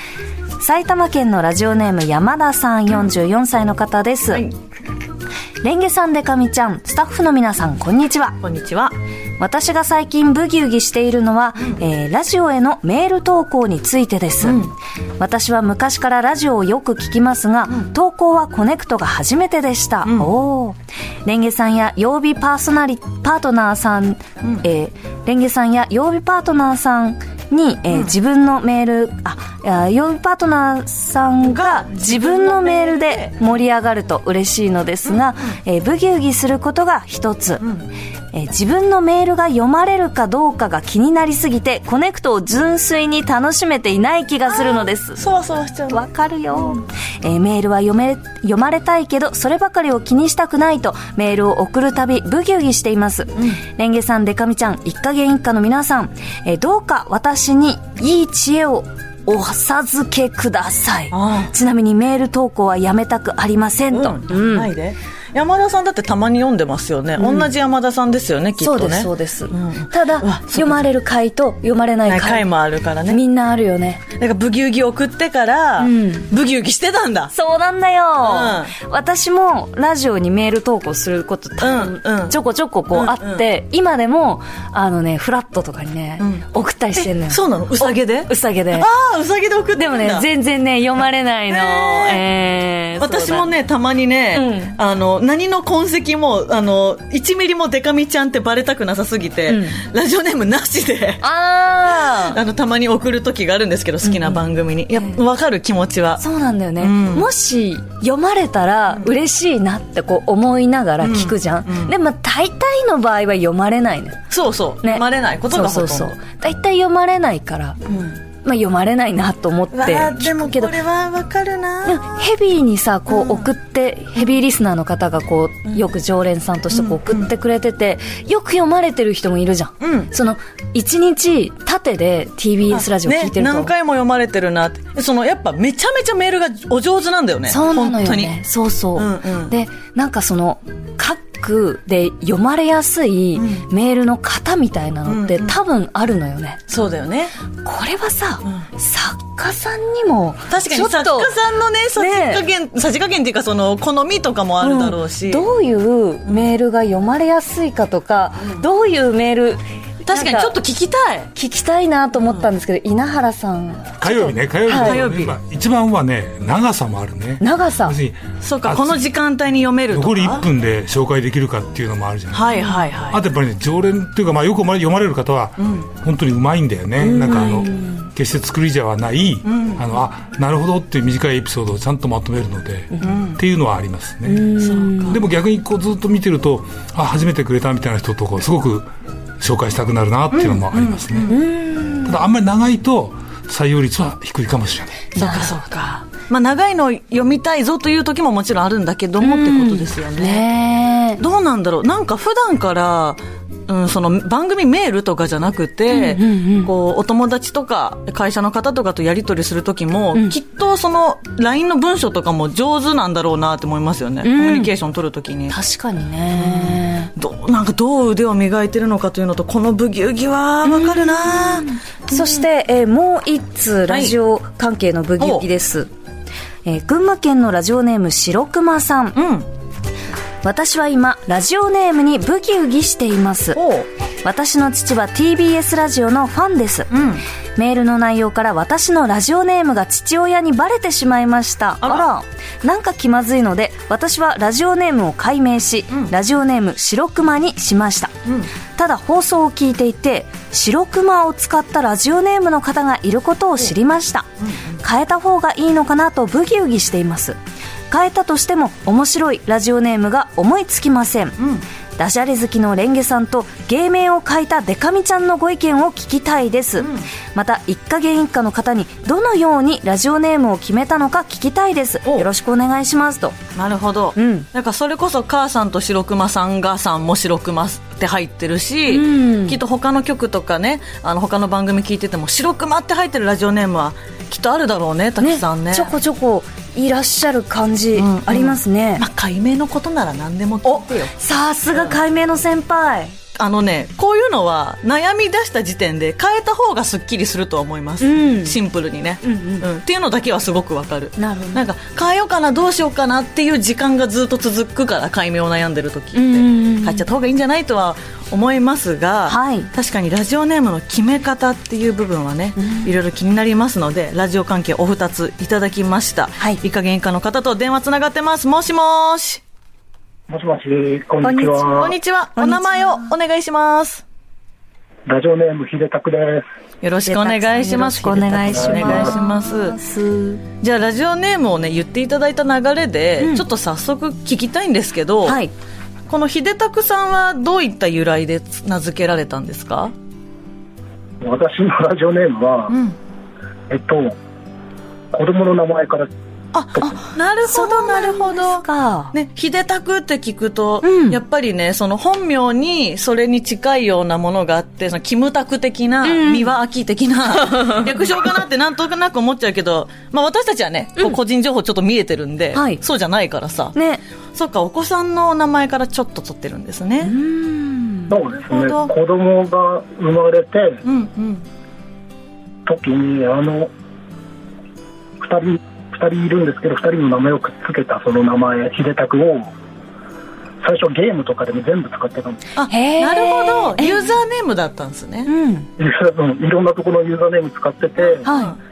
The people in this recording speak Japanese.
埼玉県のラジオネーム山田さん44歳の方です。はいレンゲさんでかみちゃん、スタッフの皆さん、こんにちは。こんにちは。私が最近ブギウギしているのは、えーラジオへのメール投稿についてです、私は昔からラジオをよく聞きますが、投稿はコネクトが初めてでした、おおレンゲさんや曜日パーソナリパートナーさん、えーレンゲさんや曜日パートナーさんに、えー自分のメールあいや曜日パートナーさんが自分のメールで盛り上がると嬉しいのですが、えーブギウギすることが一つ、えー自分のメールが読まれるかどうかが気になりすぎてコネクトを純粋に楽しめていない気がするのですそわそわしちゃう。わかるよ、えーメールは読め読まれたいけどそればかりを気にしたくないとメールを送るたびブギウギしています、レンゲさんデカミちゃん一家元一家の皆さん、えーどうか私にいい知恵をお授けくださいあちなみにメール投稿はやめたくありませんと、うん、ないで。山田さんだってたまに読んでますよね。同じ山田さんですよね、きっそうとでね。すそうです、んただうわそうか読まれる回と読まれないね回回もあるからね。みんなあるよねなんかブギウギ送ってから、んブギウギしてたんだ。そうなんだよ、私もラジオにメール投稿すること多分うんうんちょこちょここうあって、今でもあのねフラットとかにね、ん送ったりしてんのよえそうなのうさげでうさげでああ、うさぎで送ってんだでもね全然ね読まれないの、えー私もね、たまにね、うあの、何の痕跡も、あの、1ミリもデカミちゃんってバレたくなさすぎて、うんラジオネームなしで、 そうだあああの、たまに送る時があるんですけど、好きな番組に。いや、わかる気持ちは。そうなんだよね、うんもし読まれたら嬉しいなってこう思いながら聞くじゃん、でも大体の場合は読まれないのよそうそう。生まれないことがほとんど。そうそうそう大体読まれないから、まあ、読まれないなと思ってわあで聞もくけどこれはわかるでなもヘビーにさこう送って、ヘビーリスナーの方がこうよく常連さんとしてこう送ってくれてて、よく読まれてる人もいるじゃん、うんその1日縦で TBS ラジオ聞いてるね、と、何回も読まれてるなってそのやっぱめちゃめちゃメールがお上手なんだよねそうなの本よ当にねそうそう、うんうんでなんかその各で読まれやすいメールの型みたいなのって、うんうん多分あるのよねそうだよねこれはさ、作家さんにも確かちにょっと作家さんのねさじね加減さじ加減っていうかその好みとかもあるだろうし、んどういうメールが読まれやすいかとか、どういうメール確かにちょっとな聞んきたい聞きたいなと思ったんですけど、稲原さん火曜日ね火曜日,、はい火曜日まあ一番はね長さもあるね長さ要するにそうかあこの時間帯に読めるとか残り1分で紹介できるかっていうのもあるじゃないはいはいはいあとやっぱりね常連っていうか、まあ、よく読まれる方は本当にうまいんだよね、なんかあの決して作りじゃはない、あのあなるほどっていう短いエピソードをちゃんとまとめるので、っていうのはありますね、でも逆にこうずっと見てるとあ初めてくれたみたいな人とこうすごく紹介したくなるなっていうのもありますね、ただあんまり長いと採用率は低いかもしれないそうかそうかまあ、長いのを読みたいぞという時ももちろんあるんだけども、ってことですよね。ねえどうなんだろうなんか普段から、うん、その番組メールとかじゃなくて、こうお友達とか会社の方とかとやり取りする時も、きっとその LINE の文章とかも上手なんだろうなって思いますよね、コミュニケーション取る時に確かにね、どうなんかどう腕を磨いてるのかというのとこのブギウギは分かるな、そして、えーもう一通はラいジオ関係のブギウギです、えー群馬県のラジオネーム白熊さんうん私は今ラジオネームにブギウギしていますおう私の父は TBS ラジオのファンです、んメールの内容から私のラジオネームが父親にバレてしまいましたああららなんか気まずいので私はラジオネームを改名し、ラジオネーム白熊にしました、ただ放送を聞いていて白熊を使ったラジオネームの方がいることを知りました、変えた方がいいのかなとブギウギしています変えたとしても面白いラジオネームが思いつきません、ダジャレ好きのレンゲさんと芸名を変えたデカミちゃんのご意見を聞きたいです、また一家芸一家の方にどのようにラジオネームを決めたのか聞きたいですおよろしくお願いしますとなるほど、うんなんかそれこそ母さんと白熊さんがさんも白熊って入ってるし、うんきっと他の曲とかねあの他の番組聞いてても白熊って入ってるラジオネームはきっとあるだろうねたくさんねちょこちょこいらっしゃる感じんうんありますね、まあ、解明のことなら何でも聞いてよさすが解明の先輩、あのねこういうのは悩み出した時点で変えた方がすっきりすると思います、うんシンプルにね、うんうんっていうのだけはすごくわかるなるほどなんか変えようかなどうしようかなっていう時間がずっと続くから解明を悩んでる時ってうんうんうん変えちゃった方がいいんじゃないとは思いますが、はい確かにラジオネームの決め方っていう部分はね、いろいろ気になりますのでラジオ関係お二ついただきました、はいいかげんかの方と電話つながってますもしもしもしもし、こんにちこはん。にちはんおにちは名前をお願いしますラジオネーム、ひでたくです。よろしくお願いします。よろしくお願いしますお願いします。じゃあ、ラジオネームをね、言っていただいた流れで、ちょっと早速聞きたいんですけど、はいこの秀拓さんはどういった由来で名付けられたんですか私のラジオネームは、えっと、子供の名前から、あ、あなるほど、なるほど。かね、秀拓って聞くと、うんやっぱりね、その本名にそれに近いようなものがあって、そのキムタク的な、三輪明的 な、略称かなってなんとなく思っちゃうけど、まあ私たちはね、こう個人情報ちょっと見えてるんで、はいそうじゃないからさ、ねそっか、お子さんのお名前からちょっと取ってるんですね。そうですなね、るほど子供が生まれて、うん、うん。時に、あの、二人、二人いるんですけど、二人の名前をくっつけた、その名前、ひでたくを、最初ゲームとかでも全部使ってたんです。あ、へーなるほど。ユーザーネームだったんですね。うんいろいろいろんなところのユーザーネーム使ってて、は